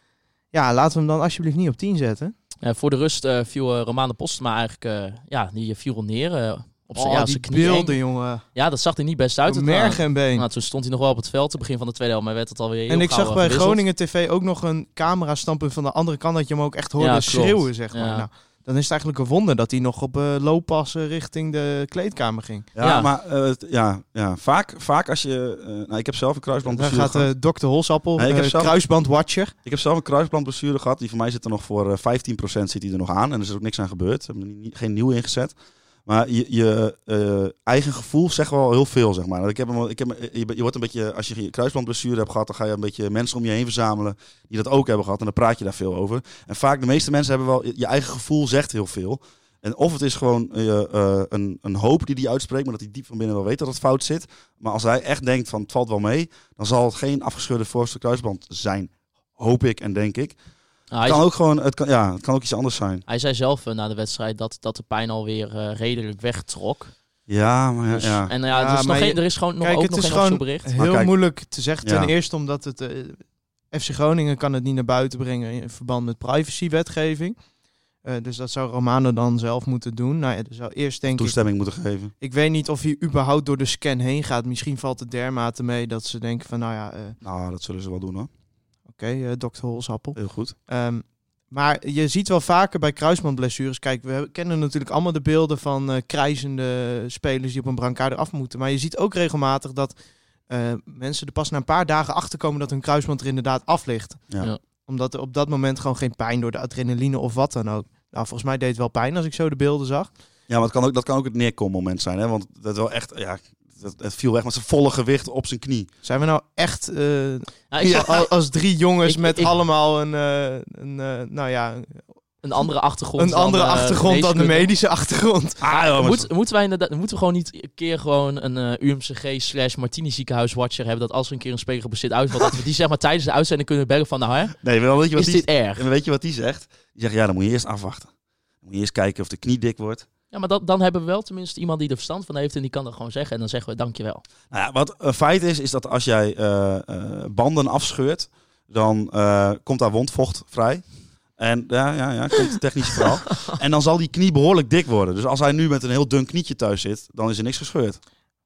Ja, laten we hem dan alsjeblieft niet op 10 zetten. Eh, voor de rust eh, viel eh, Romane Postma eigenlijk... eh, ja, die viel neer eh, op zijn, ja, op Oh, die zijn knieën. beelden, jongen. Ja, dat zag er niet best uit. Op Het merg en been. waren- nou, toen stond hij nog wel op het veld, het begin van de tweede helft, maar werd het alweer heel en ik gauw, zag eh, bij gewisseld. Groningen TV ook nog een camera-standpunt van de andere kant... dat je hem ook echt hoorde Ja, klopt. schreeuwen, zeg maar. Ja. Nou, dan is het eigenlijk een wonder dat hij nog op eh looppassen richting de kleedkamer ging. Ja, Ja. maar eh, het- ja, ja. Vaak, vaak als je... eh, nou, ik heb zelf een Daar kruisbandblessure gaat eh gehad. Dr. Holsappel, Nee, ik heb eh, zelf- kruisbandwatcher. Ik heb zelf een kruisbandblessure gehad. Die van mij zit er nog voor eh, 15% zit die er nog aan. En er is ook niks aan gebeurd. Ik heb er niet- geen nieuwe ingezet. Maar je, je eh, eigen gevoel zegt wel heel veel, zeg maar. Ik heb hem, wel- ik heb, hem- je, je wordt een beetje, als je je kruisbandblessure hebt gehad, dan ga je een beetje mensen om je heen verzamelen die dat ook hebben gehad. En dan praat je daar veel over. En vaak, de meeste mensen hebben wel, je- je eigen gevoel zegt heel veel. En of het is gewoon eh, eh, een, een hoop die die uitspreekt, maar dat hij diep van binnen wel weet dat het fout zit. Maar als hij echt denkt van het valt wel mee, dan zal het geen afgescheurde voorste kruisband zijn. Hoop ik en denk ik. Nou, Het hij, kan ook gewoon, het kan, ja, het kan ook iets anders zijn. hij zei zelf eh, na de wedstrijd dat, dat de pijn alweer eh, redelijk wegtrok. Ja, maar ja, Dus- ja. En ja, Ja, er, is nog maar je- geen, er is gewoon nog, Kijk, ook het nog is geen gewoon- officieel bericht. Heel kijk- moeilijk te zeggen. Ten Ja. eerste omdat het... eh, FC Groningen kan het niet naar buiten brengen in verband met privacywetgeving. Eh, dus dat zou Romano dan zelf moeten doen. Nou ja, dus zou eerst denk ik... toestemming moeten geven. Ik weet niet of hij überhaupt door de scan heen gaat. Misschien valt het dermate mee dat ze denken van, nou ja, eh, Nou, dat zullen ze wel doen hoor. oké, eh, dokter Holsappel. Heel goed. Ehm, maar je ziet wel vaker bij kruisbandblessures. Kijk, we hebben- kennen natuurlijk allemaal de beelden van eh krijzende spelers die op een brancard eraf moeten. Maar je ziet ook regelmatig dat eh, mensen er pas na een paar dagen achterkomen dat hun kruisband er inderdaad af ligt. Ja. Ja. Omdat er op dat moment gewoon geen pijn door de adrenaline of wat dan ook. Nou, volgens mij deed het wel pijn als ik zo de beelden zag. Ja, maar het kan ook, dat kan ook het neerkommoment zijn. Hè? Want dat wel echt, ja, dat, het viel weg met zijn volle gewicht op zijn knie. Zijn we nou echt eh, Nou, ik zag Al- als, drie jongens Ik- met ik- allemaal een, eh, een eh, nou ja, een andere achtergrond. een dan, andere eh, achtergrond dan de geneeskunde. medische achtergrond. Ah, joh, maar Moet, moeten wij inderdaad, moeten we gewoon niet een keer gewoon een eh, UMCG slash Martini ziekenhuiswatcher hebben dat als er een keer een speler geblesseerd uitvalt, dat we die zeg maar tijdens de uitzending kunnen bellen van nou hè, nee, wel, weet je wat is die, dit erg? en weet je wat die zegt? Die zegt, ja, dan moet je eerst afwachten. Dan moet je eerst kijken of de knie dik wordt. Ja, maar dat, dan hebben we wel tenminste iemand die er verstand van heeft en die kan dat gewoon zeggen en dan zeggen we dankjewel. Nou ja, wat een feit is, is dat als jij eh, eh, banden afscheurt, dan eh, komt daar wondvocht vrij. En ja, ja, ja, komt technisch verhaal. En dan zal die knie behoorlijk dik worden. Dus als hij nu met een heel dun knietje thuis zit, dan is er niks gescheurd.